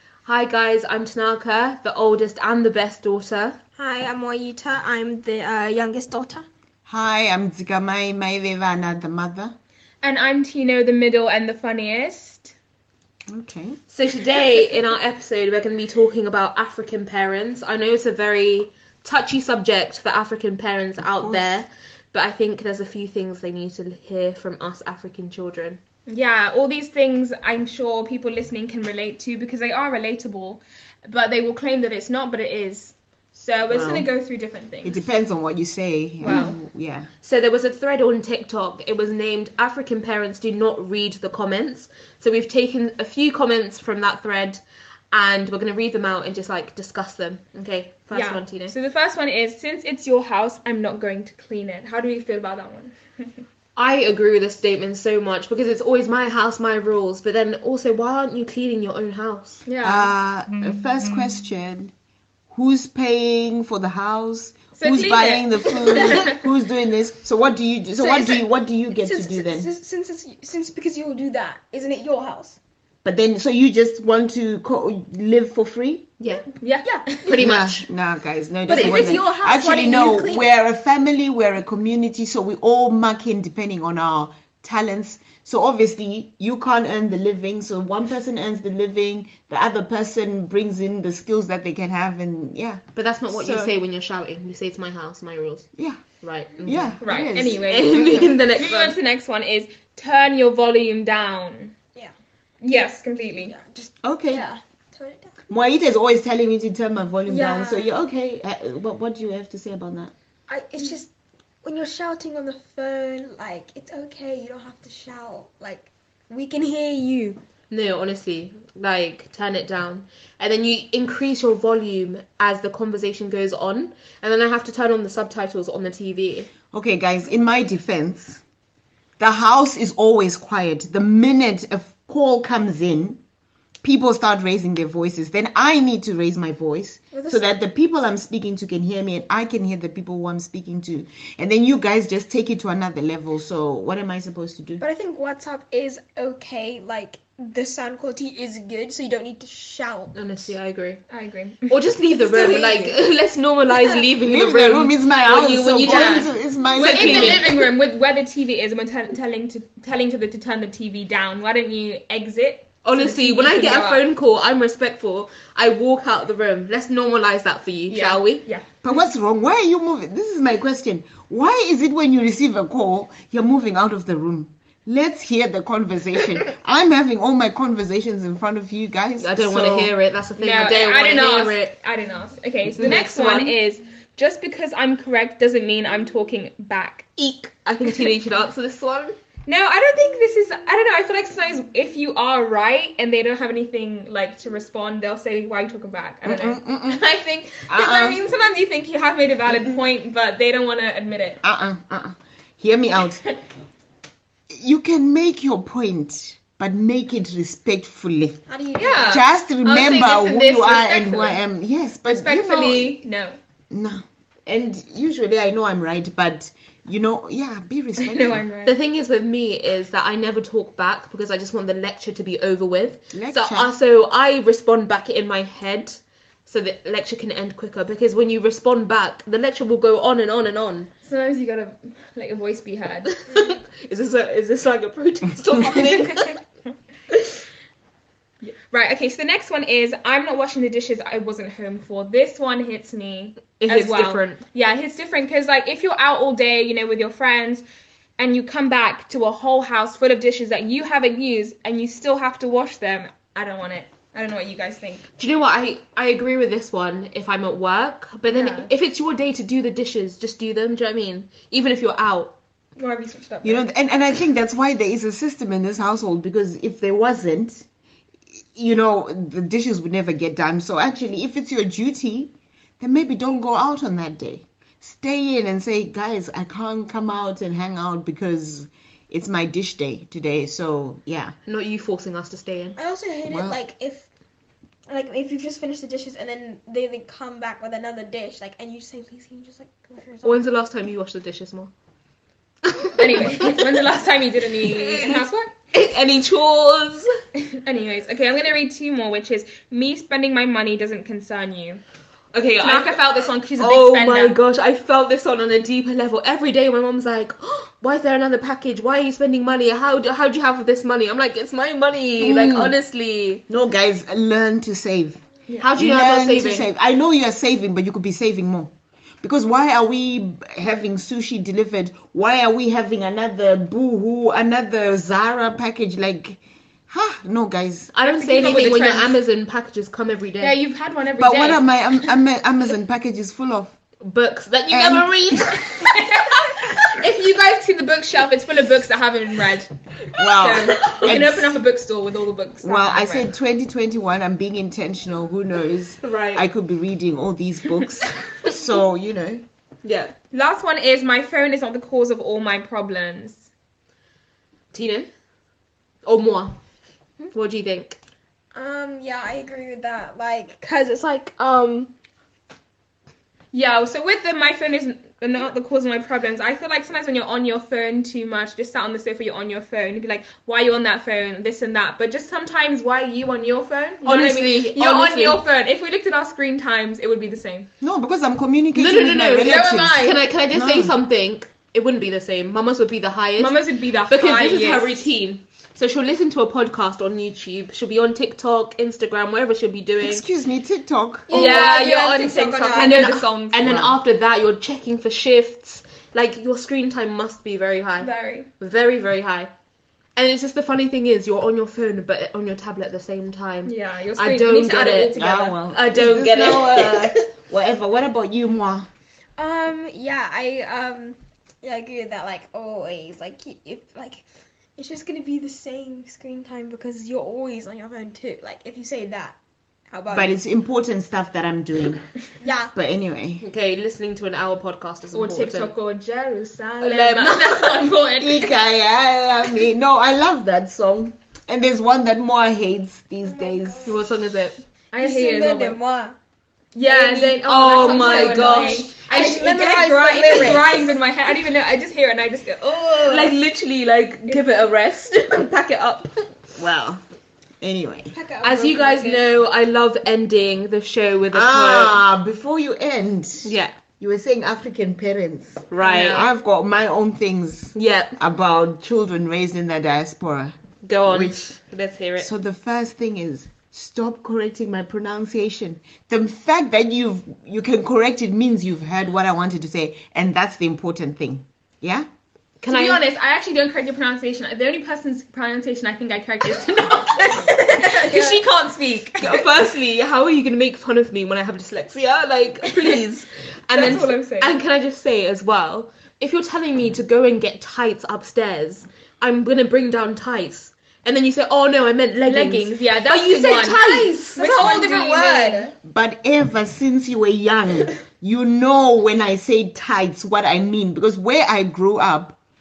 Hi guys, I'm Tanaka, the oldest and the best daughter. Hi, I'm Wayuta. I'm the uh, youngest daughter. Hi, I'm Zigamai Mairevana, the mother. And I'm Tino, the middle and the funniest. Okay. So today in our episode we're going to be talking about African parents. I know it's a very touchy subject for African parents out course. there, but I think there's a few things they need to hear from us African children. Yeah, all these things I'm sure people listening can relate to because they are relatable, but they will claim that it's not, but it is. So we're just Wow. going to go through different things. It depends on what you say. and Wow. who- Yeah. So there was a thread on TikTok. It was named African parents do not read the comments. So we've taken a few comments from that thread and we're going to read them out and just like discuss them. Okay, first one, Tina. So the first one is since it's your house, I'm not going to clean it. How do you feel about that one? I agree with this statement so much because it's always my house, my rules. But then also, why aren't you cleaning your own house? Yeah. Uh, First question Who's paying for the house? So who's clean buying it. the food? who's doing this? So what do you do? So, So what is do it- you what do you get to do then? since since it's, since because you will do that, isn't it your house? But then, so you just want to co- live for free? Yeah, yeah. Yeah. pretty Nah, much. Nah, guys, no. But that's if what it's the- your house, why actually, don't you no. clean it? we're a family, we're a community, so we all muck in depending on our talents. So obviously, you can't earn the living. So one person earns the living, the other person brings in the skills that they can have, and yeah, Mm-hmm. But that's not what you So- say when you're shouting. You say it's my house, my rules. yeah, Right. okay. yeah. it Right. is. Anyway. In the next Moving on to one. the next one is turn your volume down. Yeah. Yes, completely. Yeah. Just Okay. yeah. Turn it down. Moaita is always telling me to turn my volume down. Yeah. So you're okay. Uh, what what do you have to say about that? I, it's just when you're shouting on the phone, like it's okay. You don't have to shout. Like we can hear you. Mm-hmm. No, honestly, like turn it down, and then you increase your volume as the conversation goes on, and then I have to turn on the subtitles on the TV. Okay, guys, in my defense, the house is always quiet. The minute a call comes in, people start raising their voices. Then I need to raise my voice Well, this- so that the people I'm speaking to can hear me and I can hear the people who I'm speaking to. And then you guys just take it to another level. So, what am I supposed to do? But I think WhatsApp is okay. Like the sound quality is good, so you don't need to shout. Honestly, I agree. I agree. Or just leave the Still room. Like let's normalize leaving Leave the room. the room, it's my house. you- when so you go dance. into- it's my We're in the living room. living room with where the TV is, and we're tell telling to telling to the to turn the TV down. Why don't you exit? so the Honestly, TV when I can get go a up? phone call, I'm respectful. I walk out the room. Let's normalize that for you, Yeah. shall we? Yeah. But what's wrong? Why are you moving? This is my question. Why is it when you receive a call, you're moving out of the room? Let's hear the conversation. I'm having all my conversations in front of you guys. I don't want so- to hear it. That's the thing. No, I I don't want didn't to ask. hear it. I didn't ask. Okay, so The the next, next one, one. is just because I'm correct doesn't mean I'm talking back. Eek. I think Tina, you should answer this one. No, I don't think this is. I don't know. I feel like sometimes if you are right and they don't have anything like to respond, they'll say, "Why are you talking back?" I don't Mm-mm, know. mm-mm. I think 'cause Uh-uh. I mean sometimes you think you have made a valid point, but they don't want to admit it. Uh-uh, uh-uh. Hear me out. you can make your point, but make it respectfully. How do you? Yeah. Just remember this who and this you are and who respectfully. I am. Yes, but you know- Respectfully, no. no. And usually I know I'm right, but you know, yeah, be respectful. No, I'm The right. thing is with me is that I never talk back because I just want the lecture to be over with. So, Lecture. uh, so I respond back in my head so the lecture can end quicker because when you respond back, the lecture will go on and on and on. Sometimes you gotta let your voice be heard. is this a, is this like a protest or something? right. Okay. So the next one is I'm not washing the dishes. I wasn't home for. This one hits me. It As is well. different. Yeah, it's different because like if you're out all day, you know, with your friends, and you come back to a whole house full of dishes that you haven't used and you still have to wash them, I don't want it. I don't know what you guys think. Do you know what? I, I agree with this one if I'm at work, but then Yeah. if it's your day to do the dishes, just do them. Do you know what I mean? Even if you're out. Why have you switched up? You know, and, and I think that's why there is a system in this household because if there wasn't, you know, the dishes would never get done. So actually, if it's your duty, then maybe don't go out on that day. Stay in and say, guys, I can't come out and hang out because it's my dish day today. So yeah, Not you forcing us to stay in. I also hate Wow. it like if like if you've just finished the dishes and then they, they come back with another dish, like and you say, please can you just like wash yours off?" When's the last time you washed the dishes, Mom? Anyway, when's the last time you did any housework? Any chores? Anyways, okay, I'm gonna read two more, which is me spending my money doesn't concern you. Okay, Tanaka felt this one because she's a Oh big my spender. gosh, I felt this one on a deeper level. Every day, my mom's like, "Oh, "Why is there another package? Why are you spending money? How do how do you have this money?" I'm like, "It's my money." Like Mm. honestly, No, guys, learn to save. how do you know Learn about to saving? save. I know you are saving, but you could be saving more. Because why are we having sushi delivered? Why are we having another Boohoo, another Zara package? Like, huh? No, guys. I don't to say keep up with anything the when your trends. Amazon packages come every day. Yeah, you've had one every day. But what are my am- am- Amazon packages full of? Books that you And- never read. if you guys see the bookshelf, it's full of books that I haven't read. Wow. So we can Ex- open up a bookstore with all the books. that Well, I haven't said 2021. I'm being intentional. Who knows? Right. I could be reading all these books. so, you know. yeah, read. Last one is my phone is not the cause of all my problems. Tina or moi. Hmm? What do you think? Um, yeah, I agree with that. Like, cause it's like, um, Yeah, so with the my phone is not the cause of my problems, I feel like sometimes when you're on your phone too much, just sat on the sofa, you're on your phone, you'd be like, why are you on that phone, this and that. But just sometimes, why are you on your phone? You know what I mean? Honestly, You're honestly. on your phone. If we looked at our screen times, it would be the same. No, because I'm communicating No, no, no, with my no, never relatives. mind. Can I can I just say No. something? It wouldn't be the same. Mamas would be the highest. Mamas would be that because high, this is yes. her routine. So she'll listen to a podcast on YouTube. She'll be on TikTok, Instagram, wherever she'll be doing. Excuse me, TikTok. Yeah, Yeah, you're yeah, on Oh, TikTok TikTok. and I I- know the songs. And then Wow. after that, you're checking for shifts. Like your screen time must be very high, Very. very very high. And it's just the funny thing is you're on your phone but on your tablet at the same time. Yeah, your I screen. don't you need to get add it all it. together. Ah, well. I don't There's get it. no, uh, whatever. What about you, Moi? um, yeah, I, um, yeah, I agree with that. Like, always, like, y- if like, it's just gonna be the same screen time because you're always on your phone too. Like, if you say that, how about? But it's important stuff that I'm doing. yeah, But anyway. Okay, listening to an hour podcast is Or important. TikTok or Jerusalem. Lem. That's not important. Ikaya, I mean, no, I love that song. And there's one that Moa hates these days. What song is it? I hear it. December as de well. moi. Yeah, Maybe. then, Oh oh, that song's my so gosh. annoying. I just, it, memorise it, the grind, it lyrics. grinds in my head. I don't even know. I just hear it and I just go, oh. Like literally, like give it a rest, pack it up. Well, anyway. Pack up, As bro, you guys pack it. know, I love ending the show with a quote. Ah, before you end, Yeah, you were saying African parents. right. Yeah. I've got my own things Yeah, about children raised in the diaspora. go on. Which- Let's hear it. So the first thing is stop correcting my pronunciation. The fact that you've you can correct it means you've heard what I wanted to say, and that's the important thing. Yeah? Can to I? be honest, I actually don't correct your pronunciation. The only person's pronunciation I think I correct is Tanaka. Because she can't speak. Firstly, how are you going to make fun of me when I have dyslexia? Like, please. And That's then, all I'm saying. and can I just say as well, if you're telling me to go and get tights upstairs, I'm going to bring down tights. And then you say, "Oh no, I meant leggings." Leggings, yeah, that's but you the said one. tights. Which That's a one do whole different you mean? word. But ever since you were young, you know when I say tights what I mean because where I grew up,